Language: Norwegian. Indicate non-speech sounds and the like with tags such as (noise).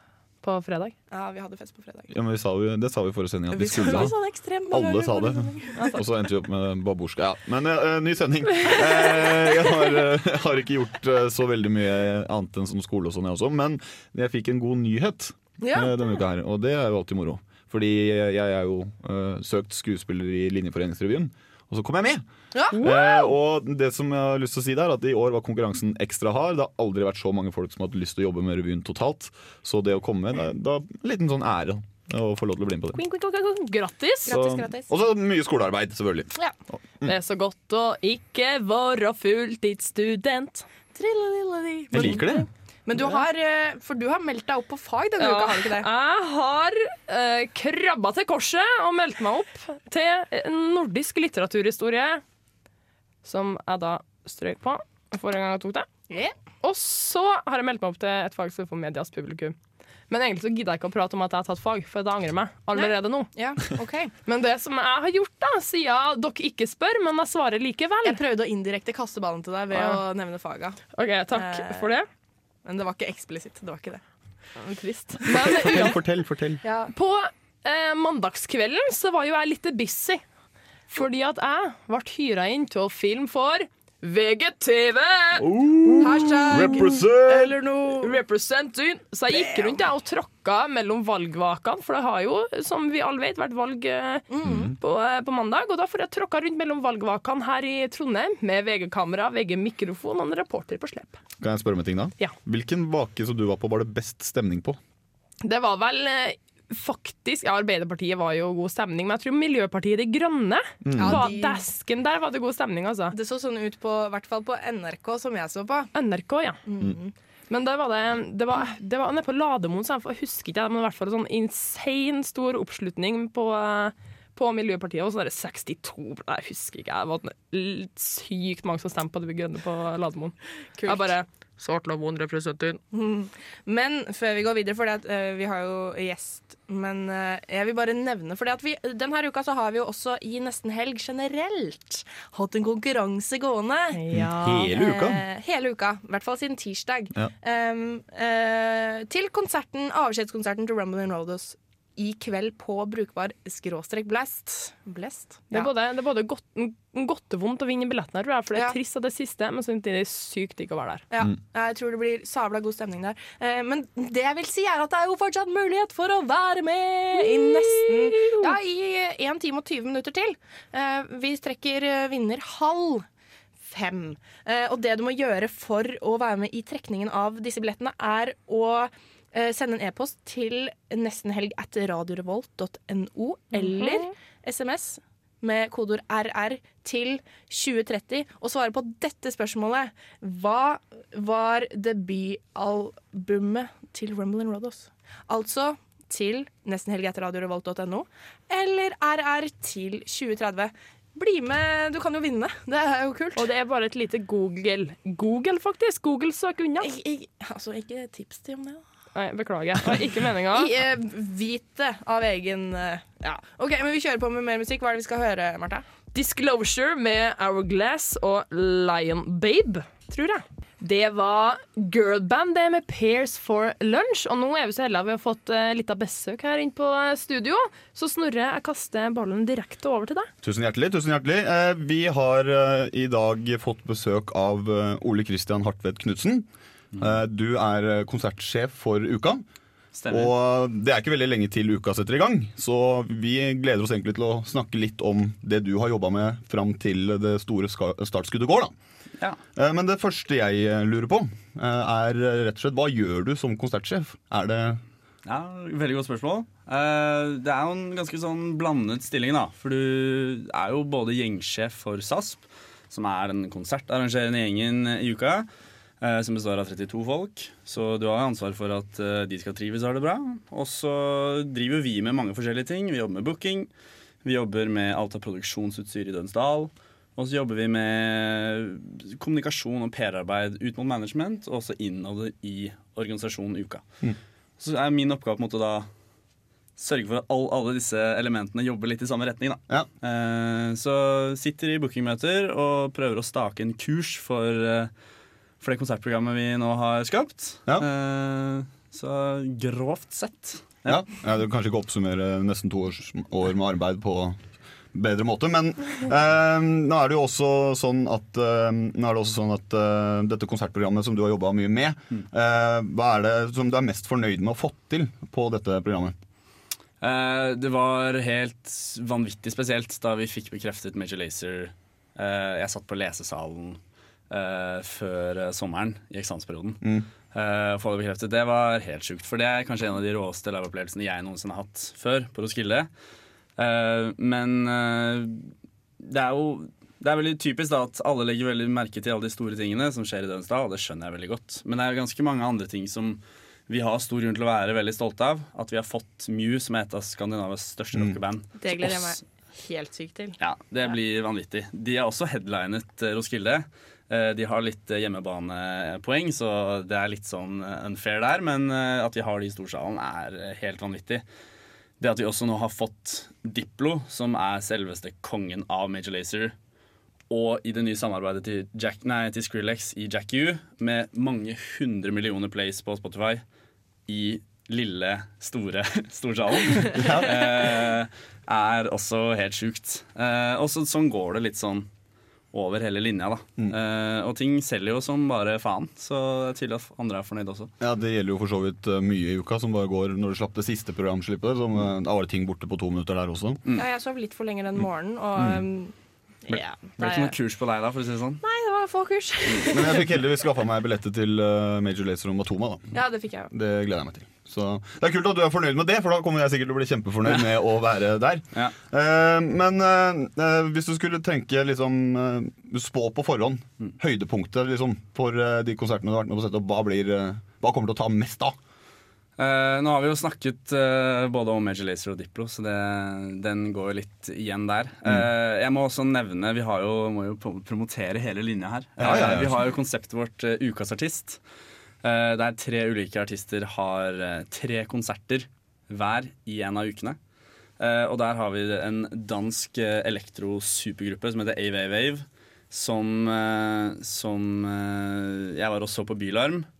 på fredag. Ja, vi hadde fest på fredag. Ja, men vi sa jo, det sa vi i forrige sending at vi Vi skulle ha. Alle sa det. (laughs) Og så endte vi opp med babusjka. Ja. Men uh, ny sending. Uh, (laughs) jeg har, eh, har ikke gjort så veldig mye annet enn som skole og sånn, jeg også. Men jeg fikk en god nyhet Ja. denne uka her, og det er jo alltid moro. Fordi jeg er jo søkt skuespiller i Linjeforeningsrevyen, og så kom jeg med! Ja. Eh, og det som jeg har lyst til å si der, at i år var konkurransen ekstra hard. Det har aldri vært så mange folk som har hatt lyst til å jobbe med revyen totalt. Så det å komme med, det er en liten sånn ære å få lov til å bli med på det. Grattis! Så- Grattis, grattis. Og så mye skolearbeid, selvfølgelig. Ja. Det er så godt å ikke være fulltidsstudent. Jeg liker det. Men du har, eh, for du har meldt deg opp på fag denne uka, har du ikke det? Jeg har uh, krabba til korset og meldt meg opp til eh, nordisk litteraturhistorie, som jeg da strøk på forrige gang jeg tok det. Yeah. Og så har jeg meldt meg opp til et fag som for medias publikum. Men egentlig så gidder jeg ikke å prate om at jeg har tatt fag, for det angrer jeg meg allerede nå. Ja, okay. (laughs) Men det som jeg har gjort, da, siden dere ikke spør, men jeg svarer likevel Jeg prøvde å indirekte kaste ballen til deg ved ah. å nevne faga. OK, takk Eh, for det. Men det var ikke eksplisitt. Det var ikke det. Trist. (laughs) Men Fortell, fortell, fortell. På eh, mandagskvelden så var jo jeg litt busy. Fordi at jeg ble hyra inn til å filme for VGTV! Hashtag Represent! eller noe. Representing. Så jeg gikk rundt jeg, og tråkka mellom valgvakene, for det har jo, som vi alle vet, vært valg mm. på, eh, på mandag. Og da får jeg tråkka rundt mellom valgvakene her i Trondheim med VG-kamera, VG-mikrofon og en reporter på slep. Kan jeg spørre om en ting da? Ja. Hvilken vake som du var på, var det best stemning på? Det var vel eh, faktisk Ja, Arbeiderpartiet var jo god stemning, men jeg tror Miljøpartiet De Grønne mm. var de- Desken der var det god stemning, altså. Det så sånn ut på, i hvert fall på NRK, som jeg så på. NRK, ja. Men der var det Det var, det var nede på Lademoen, så jeg husker ikke, det, men i hvert fall sånn insane stor oppslutning på på Miljøpartiet, og så er det 62 Jeg husker ikke. jeg var sykt mange som stemte på De Grønne på Lademoen. Kult. Jeg bare Svartlamoen representerer. Men før vi går videre, for vi har jo gjest Men uh, jeg vil bare nevne For vi, denne uka så har vi jo også i Nesten Helg generelt hatt en konkurranse gående. Hele uka? Uh, hele uka. I hvert fall siden tirsdag. Ja. Um, eh, til konserten, avskjedskonserten til Rumble in Rodos i kveld på brukbar skråstrek blast. Blest? Det er Ja. både, det er både godt, godt og vondt å vinne billetten her, tror jeg, for det er Ja. trist at det er siste, men samtidig sykt digg å være der. Ja, jeg tror det blir sabla god stemning der. Eh, men det jeg vil si er at det er jo fortsatt mulighet for å være med i nesten Ja, i 1 time og 20 minutter til. Eh, vi trekker eh, vinner halv fem. Eh, og det du må gjøre for å være med i trekningen av disse billettene, er å eh, sende en e-post til nestenhelg at radiorevolt.no eller SMS med kodeord RR til 2030 og svare på dette spørsmålet. Hva var debutalbumet til Rumble and Rodos? Altså til nestenhelg.radiorevolt.no eller RR til 2030. Bli med, du kan jo vinne. Det er jo kult. Og det er bare et lite Google. Google, faktisk. Google søk unna. Jeg, jeg, altså, ikke tips til om det, da. Nei, beklager. Det var ikke meninga. (laughs) Uh, eh, Vit det av egen uh, Ja. OK, men vi kjører på med mer musikk. Hva er det vi skal høre, Martha? Disclosure med Hourglass og Lion Babe, tror jeg. Det var girlband det med Pairs for Lunch. Og nå er vi så heldige at vi har fått uh, litt av besøk her inne på eh, studio. Så Snorre, jeg kaster ballen direkte over til deg. Tusen hjertelig. tusen hjertelig. Eh, vi har eh, i dag fått besøk av eh, Ole Christian Hartvedt Knutsen. Eh, du er eh, konsertsjef for uka. Stemmer. Og det er ikke veldig lenge til uka setter i gang, så vi gleder oss egentlig til å snakke litt om det du har jobba med fram til det store startskuddet går. da. Ja. Eh, Men det første jeg lurer på, er rett og slett hva gjør du som konsertsjef? Er det ja, Veldig godt spørsmål. Det er jo en ganske sånn blandet stilling, da. For du er jo både gjengsjef for SASP, som er den konsertarrangerende gjengen i uka. Eh, Som består av 32 folk. Så du har ansvar for at eh, de skal trives og ha det bra. Og så driver vi med mange forskjellige ting. Vi jobber med booking. Vi jobber med alt av produksjonsutstyr i Dønsdal. Og så jobber vi med kommunikasjon og PR-arbeid ut mot management, og også innad i organisasjonen Uka. Så er min oppgave på en måte da sørge for at all, alle disse elementene jobber litt i samme retning. da. Ja. Eh, så sitter i bookingmøter og prøver å stake en kurs for, for det konsertprogrammet vi nå har skapt. Ja. Eh, så grovt sett. Ja, ja Du kan kanskje ikke oppsummere nesten to års, år med arbeid på bedre måte, men eh, nå er det jo også sånn at, eh, nå er det også sånn at eh, dette konsertprogrammet som du har jobba mye med, eh, hva er det som du er mest fornøyd med å fått til på dette programmet? Det var helt vanvittig spesielt da vi fikk bekreftet Major Lazer. Jeg satt på lesesalen eh, før eh, sommeren i eksamensperioden. Mm. Uh, få det bekreftet, det var helt sjukt. For det er kanskje en av de råeste liveopplevelsene jeg noensinne har hatt før på Roskilde. Uh, men det er jo det er veldig typisk da at alle legger veldig merke til alle de store tingene som skjer i Dønsdal, og det skjønner jeg veldig godt. Men det er ganske mange andre ting som vi har stor grunn til å være veldig stolte av. At vi har fått Mew, som er et av Skandinavias største rockeband. Det gleder jeg meg helt sykt til. Ja, det blir vanvittig. De har også headlinet Roskilde. Eh, De har litt eh, hjemmebanepoeng, så det er litt sånn eh, unfair der. Men at vi har de i storsalen, er helt vanvittig. Det at vi også nå har fått Diplo, som er selveste kongen av Major Lazer, og i det nye samarbeidet til, Jack, nei, til Skrillex i Jack U, med mange hundre millioner plays på Spotify i lille, store (laughs) storsalen, er også helt sjukt. Og så- sånn går det litt sånn over hele linja. da Eh, Og ting selger jo som bare faen, så det er tydelig at andre er fornøyd også. Ja, Det gjelder jo for så vidt eh, mye i uka, som bare går når du slapp det siste programslippet. Som, eh, da var det ting borte på to minutter der også. Ja, jeg sov litt for lenge den morgenen, og um, ja, Ble ikke noe kurs på deg da, for å si det sånn? nei, det var få kurs. Men jeg fikk (laughs) heldigvis skaffa meg billetter til Major Lazer og Matoma. da Ja, det fikk jeg jo. Det gleder jeg meg til. Så Det er kult at du er fornøyd med det, for da kommer jeg sikkert til å bli kjempefornøyd med å være der. Ja. Uh, men eh, hvis du skulle tenke liksom uh, Spå på forhånd høydepunktet liksom, for de konsertene du har vært med på å sette hva, blir, hva kommer til å ta mest av? Nå har vi jo snakket både om Major Lazer og Diplo, så det, den går litt igjen der. Eh, jeg må også nevne Vi har jo, må jo promotere hele linja her. Ja, ja, vi har jo konseptet vårt Ukas artist. Eh, der tre ulike artister har eh, tre konserter hver i en av ukene. Eh, og der har vi en dansk elektro-supergruppe som heter Ave Ave Ave. Som, som jeg var og så på Bylarm.